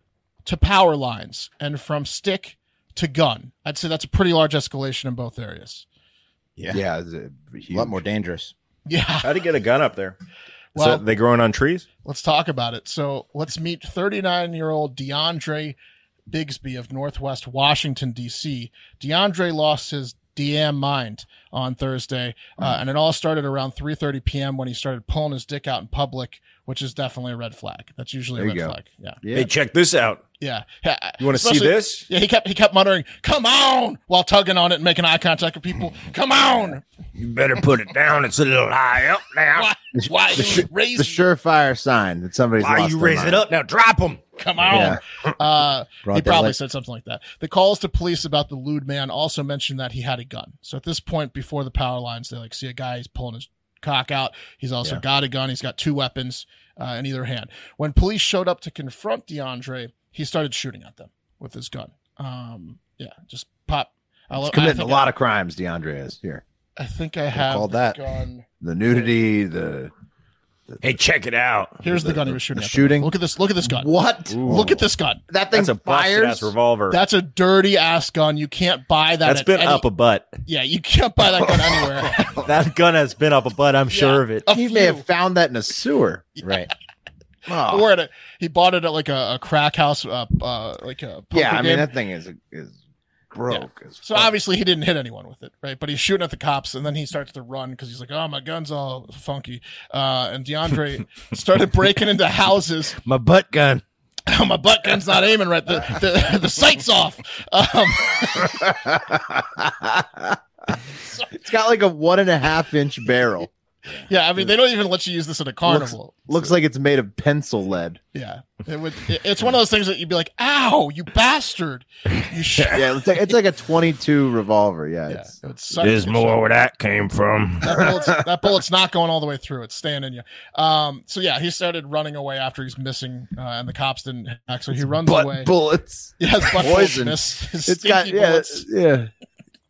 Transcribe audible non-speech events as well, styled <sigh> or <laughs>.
to power lines and from stick to gun. I'd say that's a pretty large escalation in both areas. Yeah. Yeah, it's a A huge- lot more dangerous. Yeah. How to get a gun up there? Well- so they growing on trees? Let's talk about it. So let's meet 39 year old DeAndre Bigsby of Northwest Washington, D.C. DeAndre lost his DM mind on Thursday, Mm. uh, and it all started around 3:30 p.m. when he started pulling his dick out in public, which is definitely a red flag. That's usually There a you red go. flag. Yeah, Yeah. Hey, check this out. yeah. yeah. You want to see Especially- this? Yeah, he kept he kept muttering, "Come on!" while tugging on it and making eye contact with people. Come on! You better put it down. It's a little high up now. Why? Why the you sh- raising? the surefire sign that somebody's Why lost you their raise mind. it up now? Drop them. Come on! <laughs> Uh, Broad he probably daylight. said something like that. The calls to police about the lewd man also mentioned that he had a gun. So at this point, before the power lines, they like see a guy he's pulling his cock out. He's also got a gun. He's got two weapons uh, in either hand. When police showed up to confront DeAndre, he started shooting at them with his gun. Um, yeah, just pop. I, lo- He's I committing a think lot of crimes, DeAndre is here. I, I think I have called the that. gun. The nudity, the Hey, check it out. Here's the, The- gun he the- was shooting. the at them shooting? with. Look at this. Look at this gun. what? Look at this gun. That thing That's a busted fires. ass revolver. That's a dirty ass gun. You can't buy <laughs> that. That's at been any- up a butt. Yeah, you can't buy that gun <laughs> anywhere. That gun has been up a butt. I'm sure of it. A he few. may have found that in a sewer. Right. Oh. Or at a, he bought it at like a, a crack house, uh, uh, like a poker yeah, I mean game. that thing is is broke. As so fuck. obviously he didn't hit anyone with it, right? But he's shooting at the cops, and then he starts to run because he's like, "Oh, my gun's all funky." Uh, and <laughs> DeAndre started breaking into houses. <laughs> My butt gun. Oh, <laughs> my butt gun's not aiming right. The the, <laughs> the sight's off. <laughs> Um, it's got like a one and a half inch barrel. Yeah, I mean they don't even let you use this at a <laughs> carnival. Looks like it's made of pencil lead. yeah, it would. it- It's one of those things that you'd be like, "Ow, you bastard!" You sh- Yeah, it's like, it's like a 22 revolver. Yeah, yeah. it's- It would suck There's to more where that came from. that bullet's, that bullet's not going all the way through. It's staying in you. Um, so yeah, he started running away after he's missing, uh, and the cops didn't act. So he runs butt away. bullets. he has butt poison. poisonous. His It's stinky got yeah, bullets. yeah.